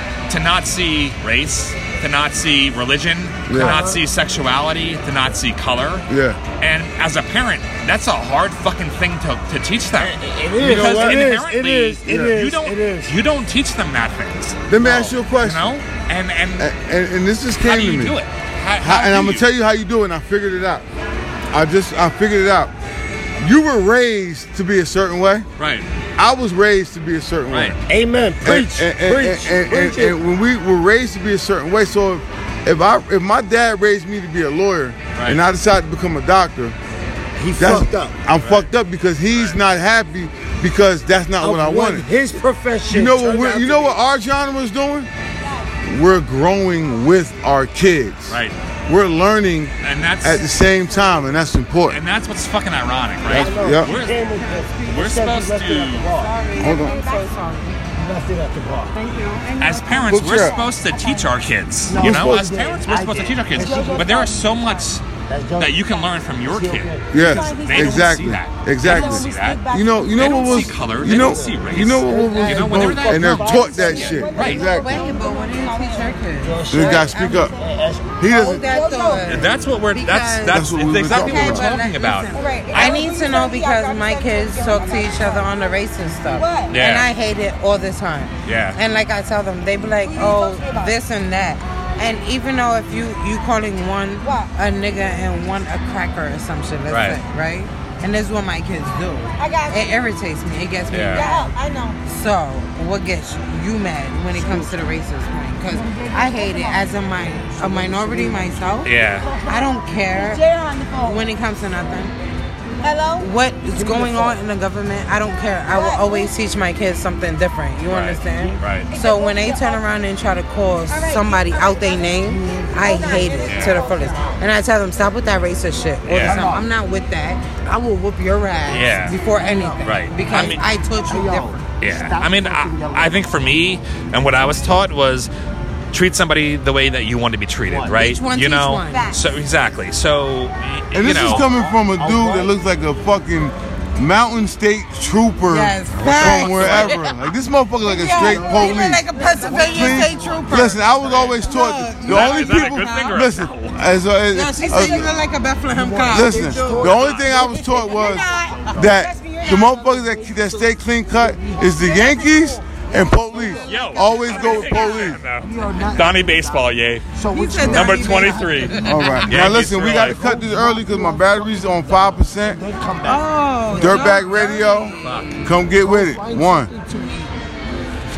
to not see race, to not see religion, to Yeah. not see sexuality, to not see color. yeah. And as a parent, that's a hard fucking thing to, to teach them. It is. You know Because what? It is, inherently, it you don't you don't teach them that things. Let me ask you a You question. know? And and A- And, and this just came how do to you Uh, me. do it? How, How- how and do I'm gonna tell you how you do it. And I figured it out. I just I figured it out. You were raised to be a certain way. Right, I was raised to be a certain right. way. Amen. And- Preach. and- preach. and- and- preach and- and when we were raised to be a certain way, so if, if I if my dad raised me to be a lawyer Right. and I decided to become a doctor, it. He that's fucked up. I'm fucked up because he's not happy because that's not what I Of wanted. His profession. You know what? turned We're, out you to know be- what our genre is doing? We're growing with our kids. Right. We're learning And that's at the same time, and that's important. and that's what's fucking ironic, right? That's- Yep. We're- Came with this. we're You said you supposed left it at to- the bar. Hold on. So sorry. You left it at the bar. Thank you. And as you're parents, Book we're trap. supposed to teach our kids. No, you we're know, supposed as to. parents, we're I supposed to did. teach our kids. That's your But there is so much That's your- that you can learn from your That's your kid. kid. Yes, They don't exactly, see that. They don't see exactly. that. You know, you know They don't what was see color. you They know, don't see race. You know what was You know, when they're that and they're young, taught they don't that see shit. it. Right. Exactly. Wait, but when you teach your kids, This guy speak up. He hold doesn't. that thought. That's what we're. That's Because- that's, That's what we were exactly what talking we're but talking about. listen, I need to know because my kids talk to each other on the race and stuff. Yeah. And I hate it all the time. Yeah. And like I tell them, they be like, oh, this and that. And even though if you you calling one a nigga and one a cracker or some shit, let's Right. say, right? And this is what my kids do. I got It irritates me. It gets me Yeah. mad. I know. So, what gets you mad when it comes to the racist thing? Because I hate it as a, min- a minority myself. Yeah. I don't care Jada on the phone. when it comes to nothing. Hello? What is going on in the government, I don't care. I will always teach my kids something different. You Right. understand? Right. So, when they turn around and try to call somebody out their name, I hate it to the fullest. And I tell them, stop with that racist shit. all the Yeah. time. I'm not with that. I will whoop your ass Yeah. before anything. Right. Because I mean- I taught you different. Yeah. I mean, I, I think for me, and what I was taught was treat somebody the way that you want to be treated, right? Each one you teach know. one. So exactly. So y- And you this know. is coming from a dude that looks like a fucking Mountain State Trooper Yes, facts. from wherever. Like this motherfucker like a Yeah, straight he police. look like a Pennsylvania State Please. Trooper. Listen, I was always taught Look, the look. only Is that a people. good thing or a listen, no? as, a- as, No, she as- said you look like a Bethlehem cop. listen. The only thing I was taught was that the motherfuckers that that stay clean cut is the Yankees and police. Yo, always go with police. Donnie baseball, yay. He said that Number he made twenty it. three. All right. Now Yankees listen, we for got to life. cut this early because my battery's on five percent. Oh, Dirtbag Dirtbag. Radio, come get with it. One,